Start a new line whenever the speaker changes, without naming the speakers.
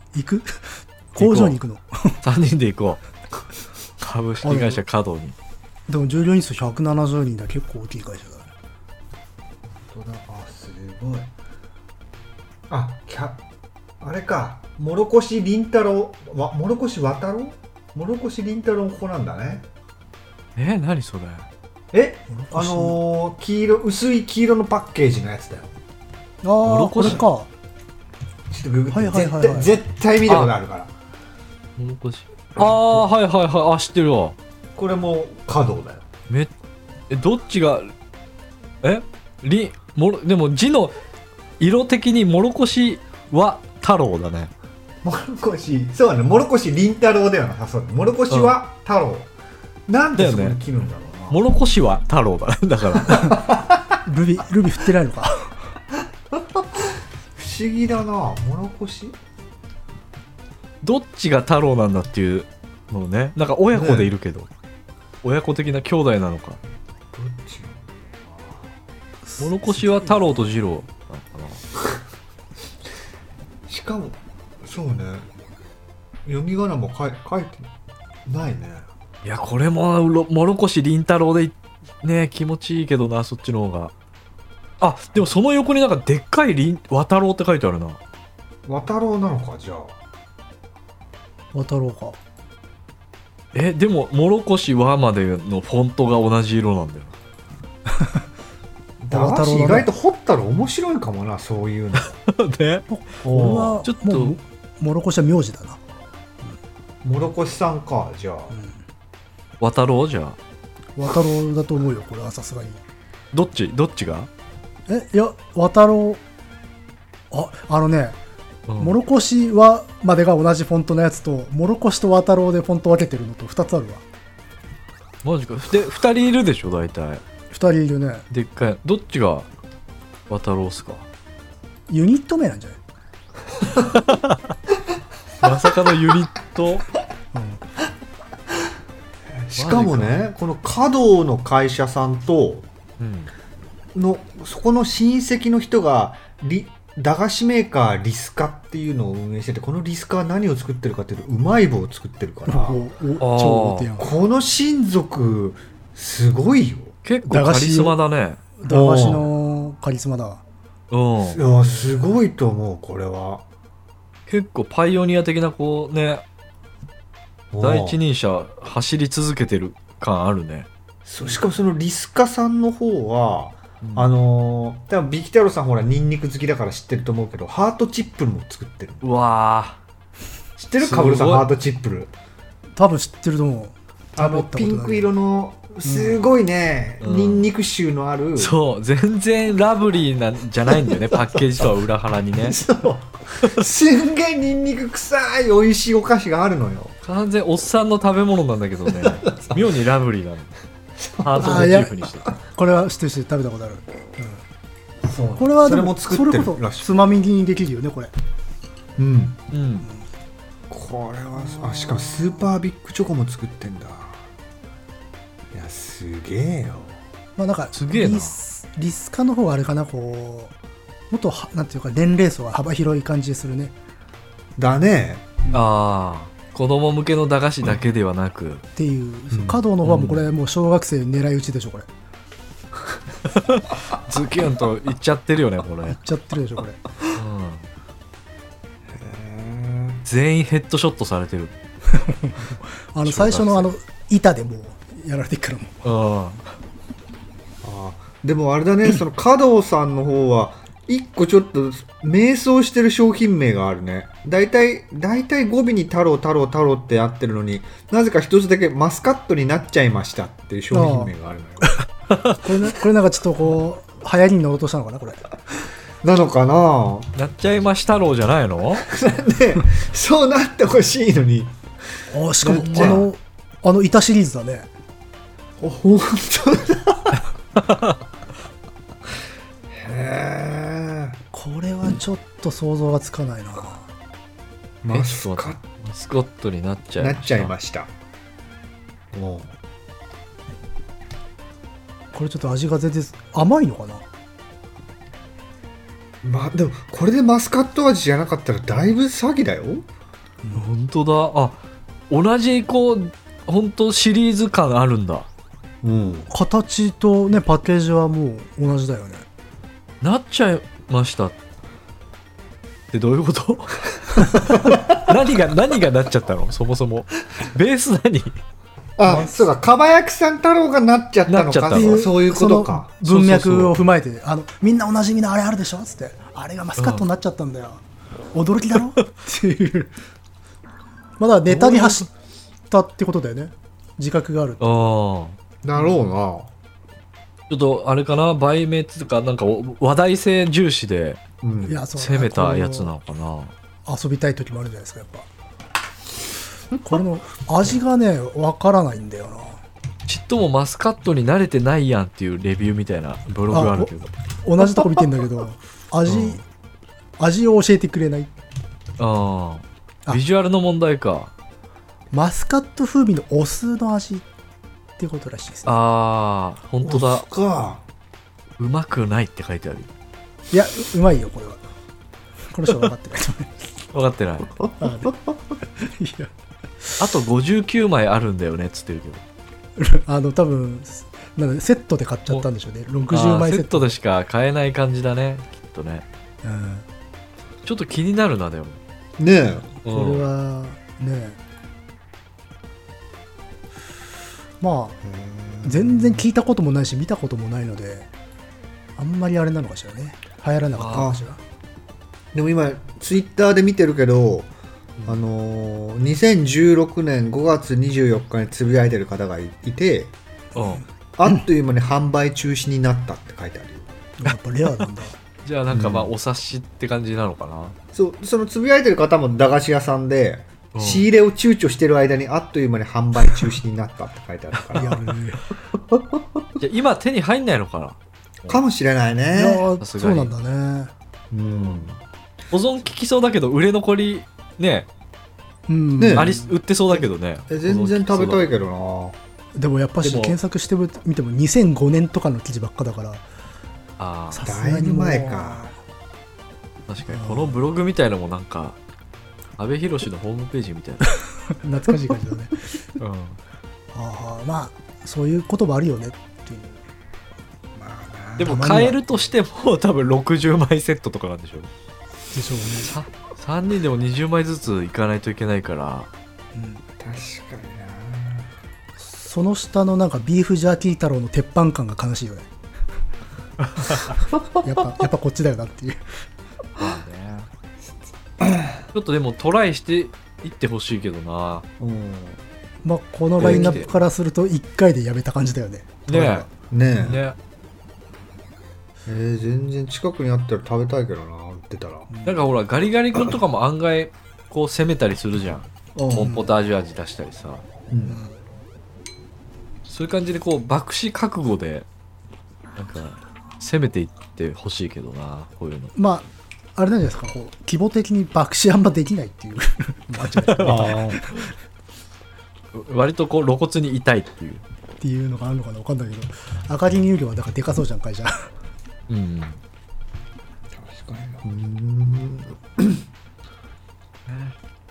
行く工場に行くの
3人で行こう 株式会社角に
でも従業員数170人だ結構大きい会社だね
本当だあすごいあキャあれか諸越倫太郎わ諸越渡郎諸越倫太郎ここなんだね
え何それ
え
越
あのー、黄色薄い黄色のパッケージのやつだよ
あ
諸
あこれ
越
か
ちょっとググって、
はいはいはいはい
絶対絶対見たことあるから
こしああはいはいはいあ知ってるわ
これも華道だよ
めえどっちがえりもろでも字の色的にもろこしは太郎だね
諸越そうだね諸越倫太郎ではなさそう諸越は太郎、なんでそこに切るんだろうな、
もろこしは太郎だね だから
ルビルビ振ってないのか
不思議だな諸越
どっちが太郎なんだっていうのねなんか親子でいるけど、親子的な兄弟なのか
どっちなの
もろこしは太郎と次郎なのかな
しかもそうね読み仮名も書い書いてないね
いやこれもろもろこしりんたろうでね気持ちいいけどなそっちの方があでもその横になんかでっかいりん渡ろうって書いてあるな
渡郎なのかじゃあ
渡ろうか
えでも「もろこしは」までのフォントが同じ色なんだよ
駄菓
渡郎
子
だね
意外と掘ったら面白いかもなそういうの
なね
俺
おう
は
ちょっと
もうもろこしは名字だな、
諸越さんかじゃあ
う
渡ろうじゃあ
ん、渡ろうだと思うよこれはさすがに
どっちどっちが、
えいや渡ろうああのね
うん
もろこしはまでが同じフォントのやつともろこしと渡ろうでフォント分けてるのと2つあるわ
マジかで2人いるでしょ大体
2人いるね
でっかいどっちが渡ろうっすか
ユニット名なんじゃない
まさかのユニット
しかもねこの華道の会社さんと
うん
のそこの親戚の人がリ駄菓子メーカーリスカっていうのを運営しててこのリスカは何を作ってるかっていうとうまい棒を作ってるから
お
こ
あ
お
ー
超大手やん
の親族すごいよ
結構カリスマだね
駄菓子のカリスマだわ
うん
いやすごいと思うこれは
結構パイオニア的なこうね第一人者走り続けてる感あるね、
そうしかもそのリスカさんの方は、
うん
あのー、多分ビキタロさんほらニンニク好きだから知ってると思うけどハートチップルも作ってる
うわ
知ってる
すご
か
い
ぶるさんハートチップル
多分知ってると思う
あ
食べた
の
こと
ピンク色のすごいね、
うん
ニンニク臭のある、
ーそう全然ラブリーなんじゃないんだよねパッケージとは裏腹にね
そうすんげえニンニク臭い美味しいお菓子があるのよ
完全おっさんの食べ物なんだけどね妙にラブリーなのハートモチーフにして
これは知ってる知ってる食べたことある、
そう
これは
そ
で
れ
も
も
そ
作って
れ
る
こそ
らしい
つまみにできるよねこれ
うん
うん
これはあしかもスーパービッグチョコも作ってんだいやすげえよ
まあなんか
すげえな
リスリスカの方があれかなこうもっとはなんていうか年齢層が幅広い感じするね
だね
ああ子供向けの駄菓子だけではなく、
っていう、
ん
華道の方はもうこれもう小学生狙い撃ちでしょこれい
ズキュンといっちゃってるよねこれ、うん
っ、ちゃってるでしょこれ
全員ヘッドショットされてる
あの最初のあの板でもうやられてっからもう
うん
あでもあれだねその加藤さんの方は一個ちょっと迷走してる商品名があるね大体大体語尾に太郎太郎太郎ってやってるのになぜか一つだけマスカットになっちゃいましたっていう商品名があるのよ
これ,、ね、これなんかちょっとこう流行りに乗ろうとしたのかなこれ
なのかな
なっちゃいましたろうじゃないの
でそうなってほしいのに
ああしかも
じ
あ
ゃあ
のあの板シリーズだね
お本当だへえ
これはちょっと想像がつかないな、
マスカッ
マスコットになっちゃ
ト
いました
なっちゃいましたも
これちょっと味が全然甘いのかな
うまでもこれでマスカット味じゃなかったらだいぶ詐欺だよ
本当だあ同じこう本当シリーズ感あるんだ
うん
形とねパッケージはもう同じだよね
なっちゃいましたってどういうこと 何が何がなっちゃったのそもそもベース何
あそうかかばやきさん太郎がなっちゃった
な
の
っちゃっ
か
た
ってい
の
うそういうことか
その文
そうそう
脈
そう
を踏まえてあのみんなおなじみのあれあるでしょっつってあれがマスカットになっちゃったんだよ、驚きだろっていうまあだからネタに走ったってことだよね自覚がある
ああ
だろ
ちょっとあれかな売名っていうかなんかお話題性重視で
うなうん
いやそう
攻めたやつな
こ
のかな
の遊びたい時もあるじゃないですかやっぱこれの味がねわからないんだよな
ちっともマスカットに慣れてないやんっていうレビューみたいなブログあるけど
同じとこ見てんだけど味、
うん
味を教えてくれない
ああ
あ
ビジュアルの問題か
マスカット風味のお酢の味ってことらしいです、ね、
ああ本当
お
だ
酢か
うまくないって書いてある
いやううまいよこれはこの人は分かってないと
分かってない
思う いや
あと59枚あるんだよねっつってるけど
あの多分なんだセットで買っちゃったんでしょうね60
あー
枚
セ
セ
ッ
ット
トでしか買えない感じだねきっとね
うん
ちょっと気になるなでも、
ねえ
うん
これはねまあ全然聞いたこともないし見たこともないのであんまりあれなのかしらね流行らなかったのかしら
でも今ツイッターで見てるけど、あのー2016年5月24日につぶやいてる方がいいて
うん
あっという間に販売中止になったって書いてあるよ
やっぱレアなんだ
じゃあなんかまあお察しって感じなのかな、
そうそのつぶやいてる方も駄菓子屋さんで、
うん
仕入れを躊躇してる間にあっという間に販売中止になったって書いてあ るか
や
ら
るね
じゃあ今手に入んないのかな
かもしれない
いや
ね、
ー
さす
そ
が
う
に
なんだね
うん、
保存効きそうだけど売れ残りね
うん
ね
あり売ってそうだけどね
え全然食べたいけどな
でもやっぱし
でも
検索してみても2005年とかの記事ばっかだから
ああ
さす
だ
が
い
に
ぶ
もう
前か
確かにこのブログみたいのもなんか阿部寛のホームページみたい
懐かしい感じだね
な、うん、
ああまあそういうこともあるよねっていう
まあな
でも
たまには
買えるとしても多分60枚セットとかなんでしょ
でしょうね
さ3人でも20枚ずついかないといけないから
うん
確かにな
その下のなんかビーフジャーキー太郎の鉄板感が悲しい よねやっぱやっぱこっちだよなっていう
ちょっとでもトライしていってほしいけどな
うん
まあこのラインナップからすると1回でやめた感じだよね
ね
ね
え
え
ね
えー全然近くにあったら食べたいけどな売ってたら
なんかほらガリガリ君とかも案外こう攻めたりするじゃんコンポタージュ味出したりさ
うん
そういう感じでこう爆死覚悟でなんか攻めていってほしいけどなこういうの
まああれなんじゃないですかこう規模的に爆死あんまできないっていう まあちょっと
あ
割とこう露骨に痛いっていう
っていうのがあるのかな分かんないけど赤木乳業はだからでかそうじゃん会社
うん
確かにうん